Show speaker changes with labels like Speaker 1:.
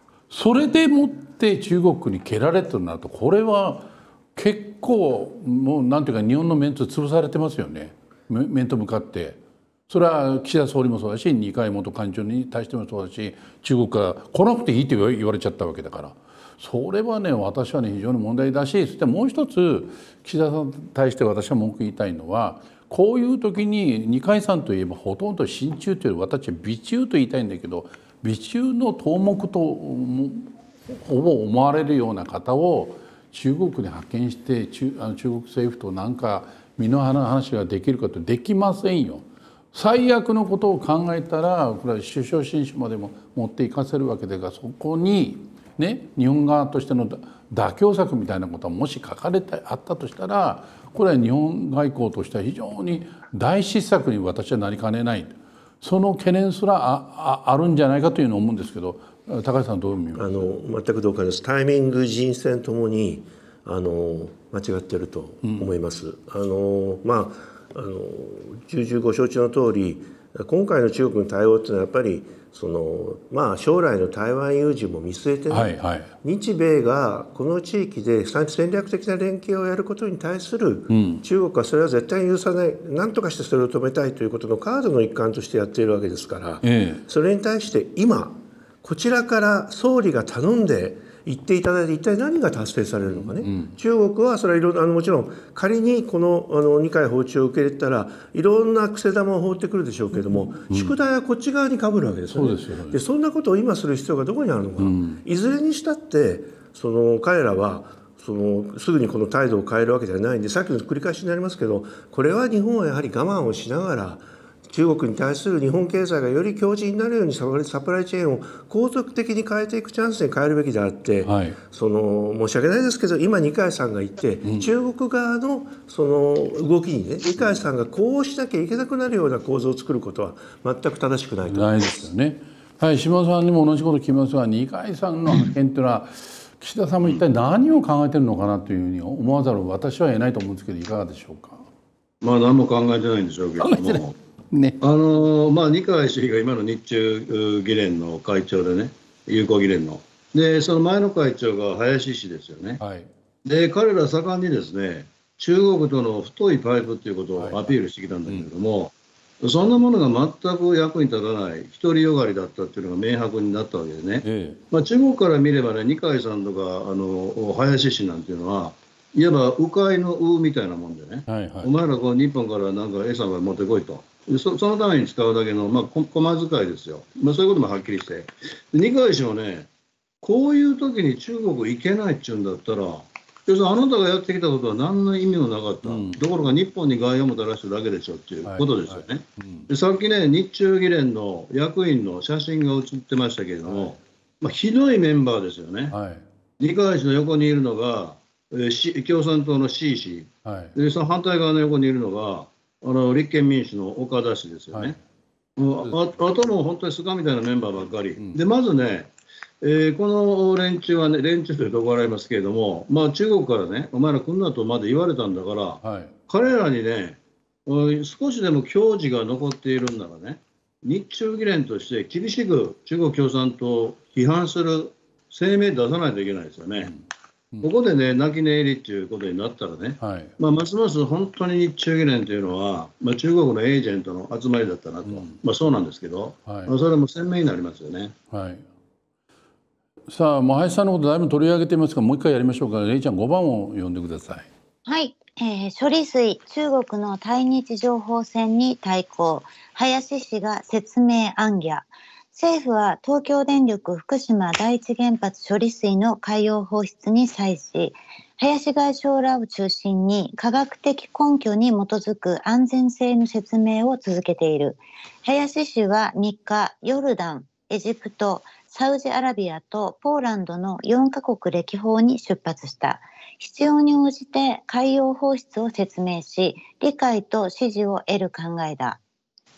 Speaker 1: それでもって中国に蹴られてるなとこれは結構もうなんていうか日本のメンツ潰されてますよね面と向かって。それは岸田総理もそうだし二階元幹事長に対してもそうだし中国から来なくていいって言われちゃったわけだからそれはね私はね非常に問題だしそしてもう一つ岸田さんに対して私は文句言いたいのはこういう時に二階さんといえばほとんど親中という私は美中と言いたいんだけど美中の頭目とほぼ思われるような方を中国に派遣して中あの中国政府と何か身の花話ができるかとできませんよ。最悪のことを考えたらこれは首相新書までも持っていかせるわけですがそこにね日本側としての妥協策みたいなことがもし書かれてあったとしたらこれは日本外交としては非常に大失策に私はなりかねない。その懸念すらああるんじゃないかというのを思うんですけど高橋さんどう見
Speaker 2: あの全く同感ですタイミング人選ともにあの間違っていると思います。うん、あのまああの重々ご承知の通り今回の中国の対応っていうのはやっぱりそのまあ将来の台湾有事も見据えて、ねはいはい、日米がこの地域で戦略的な連携をやることに対する、中国はそれは絶対に許さない何とかしてそれを止めたいということのカードの一環としてやっているわけですから、ええ、それに対して今こちらから総理が頼んで言っていただいて一体何が達成されるのかね、うん、中国はそれはいろあのもちろん仮にこのあの二階訪中を受け入れたらいろんな癖玉を放ってくるでしょうけれども、うん、宿題はこっち側にかぶるわけですよね。そで、ね、そんなことを今する必要がどこにあるのか、うん、いずれにしたってその彼らはそのすぐにこの態度を変えるわけではないんでさっきの繰り返しになりますけどこれは日本はやはり我慢をしながら中国に対する日本経済がより強靭になるようにサプライチェーンを継続的に変えていくチャンスに変えるべきであって、はい、その申し訳ないですけど今二階さんが言って、うん、中国側のその動きにね二階さんがこうしなきゃいけなくなるような構造を作ることは全く正しくないと思います。ですよね
Speaker 1: はい、島さんにも同じこと聞きますが二階さんの発見というのは岸田さんも一体何を考えてるのかなというふうに思わざるを私は得ないと思うんですけどいかがでしょうか？
Speaker 3: まあ何も考えてないんでしょうけども。ね、あのまあ、二階氏が今の日中議連の会長でね、友好議連の。で、その前の会長が林氏ですよね。はい、で、彼ら盛んにですね、中国との太いパイプっていうことをアピールしてきたんだけれども、はいうん、そんなものが全く役に立たない、独りよがりだったっていうのが明白になったわけでね、ええ、まあ、中国から見ればね、二階さんとかあの林氏なんていうのは、いわば迂回の鵜みたいなもんでね、はいはい、お前らこう日本からなんか餌を持ってこいと。そそのために使うだけの、まあ、駒遣いですよ、まあ、そういうこともはっきりして、二階氏もね、こういう時に中国行けないっちゅうんだったら、要するにあなたがやってきたことは何の意味もなかった、うん、ところが日本に害をもたらしただけでしょっていうことですよね。はい。はいうん、でさっきね、日中議連の役員の写真が写ってましたけれども、はい、まあ、ひどいメンバーですよね。はい、二階氏の横にいるのが、えー、共産党の C 氏、はい、でその反対側の横にいるのが、あの立憲民主の岡田氏ですよね。はい、ああとも本当に菅みたいなメンバーばっかり。うん、でまずね、えー、この連中はね、連中というと怒られますけれども、まあ、中国からね、お前ら来んなとまで言われたんだから、はい、彼らにね、少しでも矜持が残っているんならね、日中議連として厳しく中国共産党を批判する声明出さないといけないですよね。うんここでね、泣き寝入りっていうことになったらね、はい、まあ、ますます本当に日中議連というのは、まあ、中国のエージェントの集まりだったなと、うん、まあ、そうなんですけど、はい、まあ、それも鮮明になりますよね。はい
Speaker 1: さあ、もう林さんのことだいぶ取り上げてますが、もう一回やりましょうか。レイちゃん、5番を読んでください。
Speaker 4: はい、えー、処理水、中国の対日情報戦に対抗、林氏が説明暗挙。政府は東京電力福島第一原発処理水の海洋放出に際し、林外相らを中心に科学的根拠に基づく安全性の説明を続けている。林氏は3日、ヨルダン、エジプト、サウジアラビアとポーランドの4カ国歴訪に出発した。必要に応じて海洋放出を説明し、理解と支持を得る考えだ。